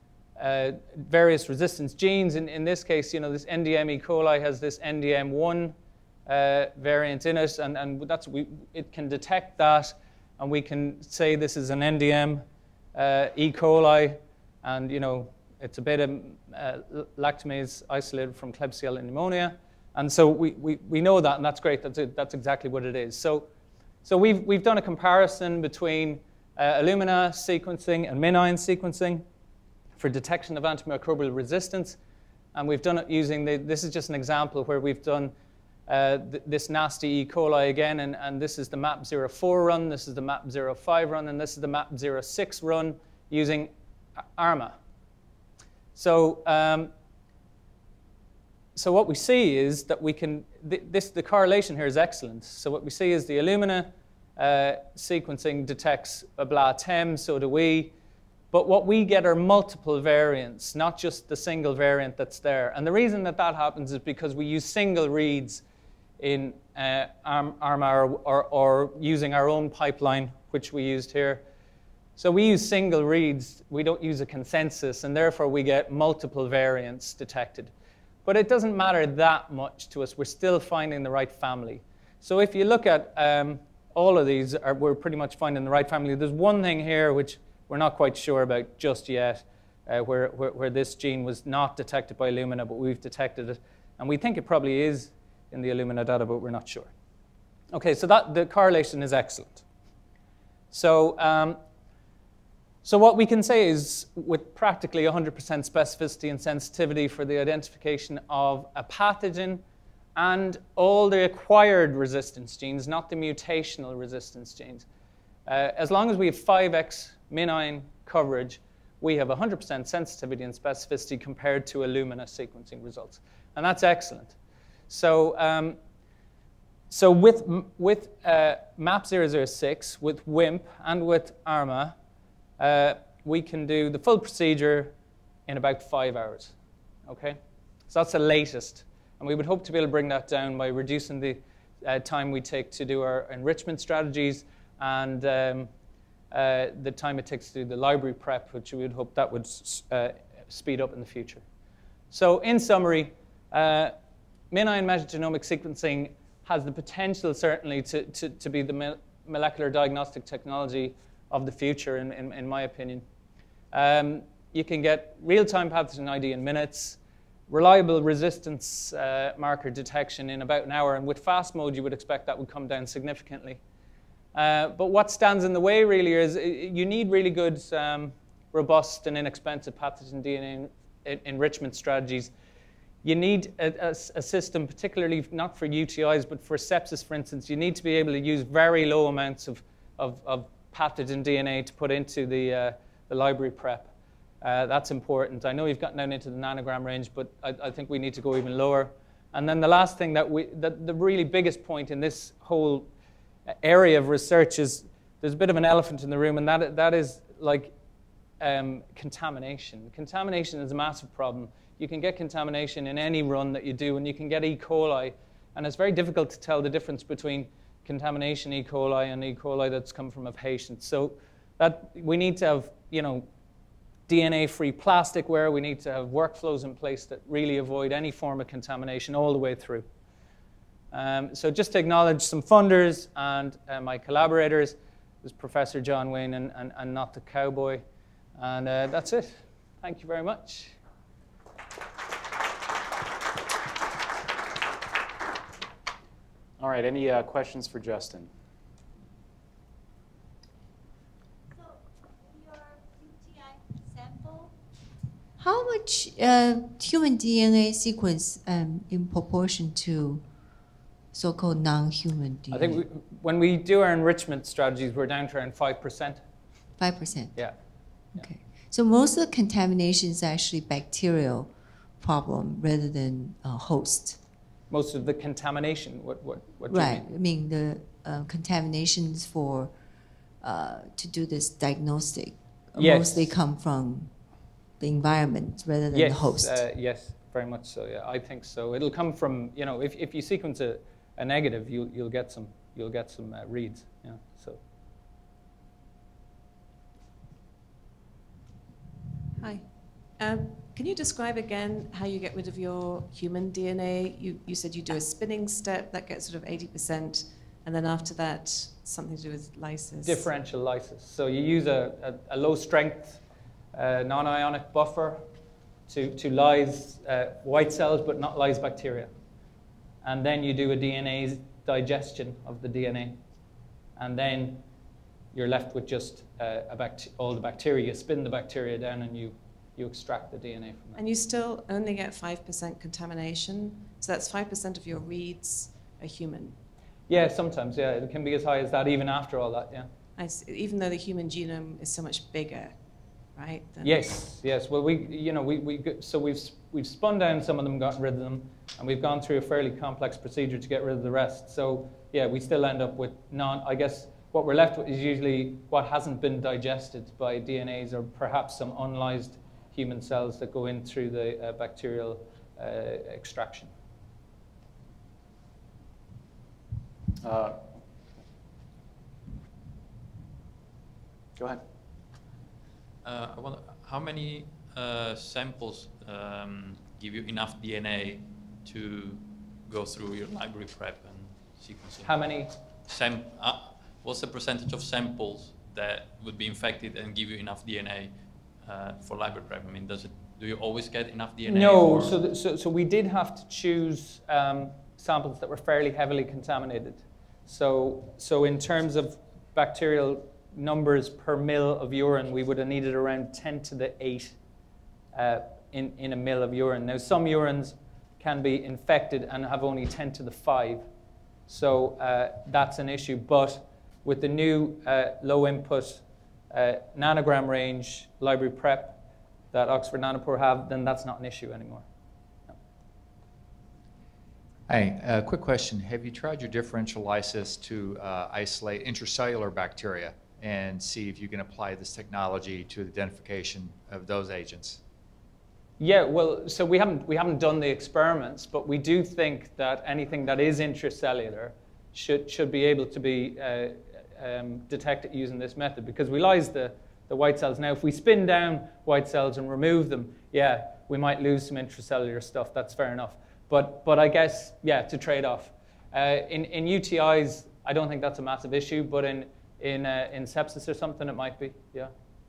uh, various resistance genes. In, in this case, you know, this NDM E. coli has this NDM1 uh, variant in it, and, and that's, we, it can detect that, and we can say this is an NDM uh, E. coli, and, you know, it's a beta uh, lactamase isolated from Klebsiella pneumonia. And so we, we, we know that, and that's great. That's, it, that's exactly what it is. So, so we've, we've done a comparison between uh, Illumina sequencing and MinION sequencing for detection of antimicrobial resistance. And we've done it using, the, this is just an example where we've done uh, th this nasty E. coli again, and, and this is the MAP04 run, this is the MAP05 run, and this is the MAP06 run using ARMA. So um, so what we see is that we can, this, the correlation here is excellent. So what we see is the Illumina uh, sequencing detects a blaTEM, so do we. But what we get are multiple variants, not just the single variant that's there. And the reason that that happens is because we use single reads in uh, ARMA or, or, or using our own pipeline, which we used here. So we use single reads, we don't use a consensus, and therefore we get multiple variants detected. But it doesn't matter that much to us. We're still finding the right family. So if you look at um, all of these, are, we're pretty much finding the right family. There's one thing here which we're not quite sure about just yet, uh, where, where, where, this gene was not detected by Illumina, but we've detected it. And we think it probably is in the Illumina data, but we're not sure. OK, so that, the correlation is excellent. So um, so what we can say is with practically 100% specificity and sensitivity for the identification of a pathogen and all the acquired resistance genes, not the mutational resistance genes. Uh, as long as we have 5x MinION coverage, we have 100% sensitivity and specificity compared to Illumina sequencing results. And that's excellent. So, um, so with, with uh, MAP006, with WIMP, and with ARMA, uh, we can do the full procedure in about five hours. Okay? So that's the latest And we would hope to be able to bring that down by reducing the uh, time we take to do our enrichment strategies and um, uh, the time it takes to do the library prep, which we would hope that would uh, speed up in the future. So in summary, uh, MinION metagenomic sequencing has the potential certainly to, to, to be the molecular diagnostic technology of the future, in, in, in my opinion. Um, you can get real-time pathogen ID in minutes, reliable resistance uh, marker detection in about an hour, and with fast mode, you would expect that would come down significantly. Uh, but what stands in the way really is you need really good, um, robust, and inexpensive pathogen DNA en enrichment strategies. You need a, a, a, system, particularly not for UTIs, but for sepsis, for instance. You need to be able to use very low amounts of, of, of pathogen DNA to put into the, uh, the library prep. Uh, that's important. I know you've gotten down into the nanogram range, but I, I, think we need to go even lower. And then the last thing that we, that the really biggest point in this whole area of research is there's a bit of an elephant in the room, and that, that is like um, contamination. Contamination is a massive problem. You can get contamination in any run that you do, and you can get E. coli, and it's very difficult to tell the difference between contamination E. coli and E. coli that's come from a patient. So that we need to have, you know, DNA-free plasticware. We need to have workflows in place that really avoid any form of contamination all the way through. Um, so just to acknowledge some funders and uh, my collaborators, is Professor John Wain and, and, and not the cowboy. And uh, that's it. Thank you very much. All right, any uh, questions for Justin? How much uh, human DNA sequence um, in proportion to so-called non-human DNA? I think we, when we do our enrichment strategies, we're down to around 5%. 5%? Yeah. Okay. So most of the contamination is actually bacterial problem rather than uh, host. Most of the contamination, what, what, what right. I mean the uh, contaminations for, uh, to do this diagnostic yes. mostly come from the environment rather than yes, the host. Uh, yes, very much so. Yeah, I think so. It'll come from you know if, if you sequence a, a negative, you'll you'll get some you'll get some uh, reads. Yeah, so. Hi. Um, can you describe again how you get rid of your human DNA? You, you said you do a spinning step that gets sort of 80%, and then after that, something to do with lysis. Differential lysis. So you use a, a, a low strength uh, non-ionic buffer to, to lyse uh, white cells but not lyse bacteria. And then you do a DNA digestion of the DNA. And then you're left with just uh, all the bacteria. You spin the bacteria down and you, you extract the DNA from that. And you still only get 5% contamination. So that's 5% of your reads are human. Yeah, sometimes, yeah. It can be as high as that even after all that, yeah. See, even though the human genome is so much bigger right? Yes, yes. Well, we, you know, we, we, so we've, we've spun down some of them, gotten rid of them, and we've gone through a fairly complex procedure to get rid of the rest. So yeah, we still end up with non, I guess what we're left with is usually what hasn't been digested by DNase or perhaps some unlysed human cells that go in through the uh, bacterial uh, extraction. Uh, go ahead. Uh, I wonder how many uh, samples um, give you enough DNA to go through your library prep and sequencing? How many? Sam uh, what's the percentage of samples that would be infected and give you enough DNA uh, for library prep? I mean, does it? Do you always get enough DNA? No. So, so, so we did have to choose um, samples that were fairly heavily contaminated. So, so in terms of bacterial numbers per mil of urine, we would have needed around 10 to the 8 uh, in, in a mil of urine. Now, some urines can be infected and have only 10 to the 5. So uh, that's an issue. But with the new uh, low input uh, nanogram range library prep that Oxford Nanopore have, then that's not an issue anymore. Hey, a quick question. Have you tried your differential lysis to uh, isolate intracellular bacteria? and see if you can apply this technology to the identification of those agents. Yeah, well, so we haven't we haven't done the experiments, but we do think that anything that is intracellular should should be able to be uh, um, detected using this method because we lyse the the white cells. Now, if we spin down white cells and remove them, yeah, we might lose some intracellular stuff. That's fair enough. But but I guess yeah, to trade off. Uh, in in UTIs, I don't think that's a massive issue, but in in uh, in sepsis or something, it might be. Yeah.